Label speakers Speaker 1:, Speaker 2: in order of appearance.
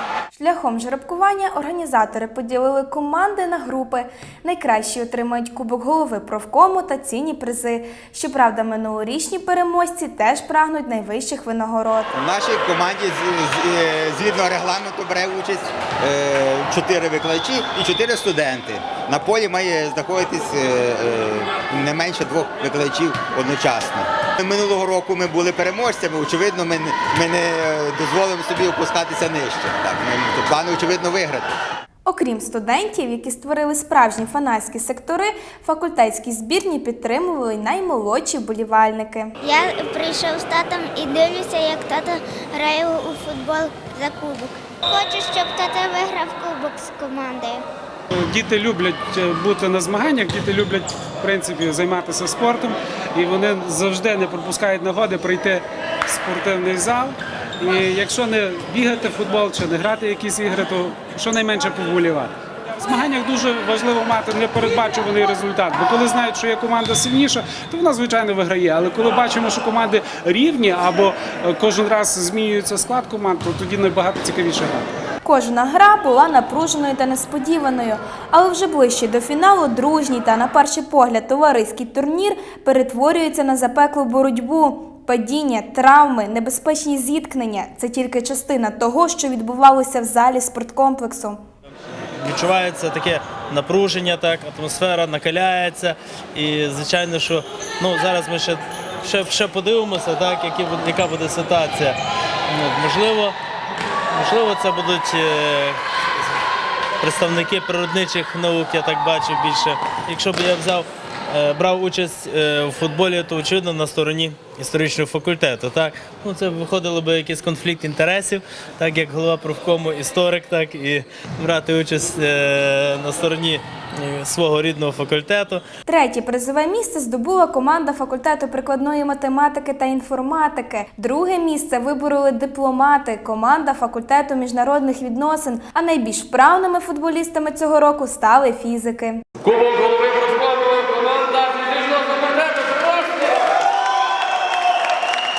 Speaker 1: Шляхом жеребкування організатори поділили команди на групи. Найкращі отримають кубок голови профкому та цінні призи. Щоправда, минулорічні переможці теж прагнуть найвищих винагород.
Speaker 2: В нашій команді е, згідно регламенту бере участь е, чотири викладачі і чотири студенти. На полі має знаходитись е, не менше двох викладачів одночасно. Минулого року ми були переможцями. Очевидно, ми, не- ми не е, дозволимо собі опускатися нижче. Так, ми то плани очевидно виграти.
Speaker 1: Окрім студентів, які створили справжні фанатські сектори, факультетські збірні підтримували наймолодші вболівальники.
Speaker 3: Я прийшов з татом і дивлюся, як тато грає у футбол за кубок. Хочу, щоб тато виграв кубок з командою.
Speaker 4: Діти люблять е, бути на змаганнях, діти люблять в принципі займатися спортом, і вони завжди не пропускають нагоди прийти в спортивний зал. І якщо не бігати в футбол чи не грати якісь ігри, то щонайменше поболівати. В змаганнях дуже важливо мати непередбачуваний результат, бо коли знають, що є команда сильніша, то вона звичайно виграє. Але коли бачимо, що команди рівні або е, кожен раз змінюється склад команд, то тоді набагато цікавіше грати.
Speaker 1: Кожна гра була напруженою та несподіваною, але вже ближче до фіналу дружній та на перший погляд товариський турнір перетворюється на запеклу боротьбу. Падіння, травми, небезпечні зіткнення це тільки частина того, що відбувалося в залі спорткомплексу.
Speaker 5: відчувається таке напруження, так, атмосфера накаляється. І звичайно, що ну, зараз ми ще, ще, ще подивимося, так, які, яка буде ситуація. Ну, можливо, можливо, це будуть е, представники природничих наук, я так бачу більше. Якщо б я взяв, брав участь е, в футболі, то очевидно на стороні історичного факультету. Так? Ну, це виходило б якийсь конфлікт інтересів, так як голова профкому історик, так і брати участь е, на стороні е, свого рідного факультету.
Speaker 1: Третє призове місце здобула команда факультету прикладної математики та інформатики. Друге місце вибороли дипломати, команда факультету міжнародних відносин. А найбільш вправними футболістами цього року стали фізики.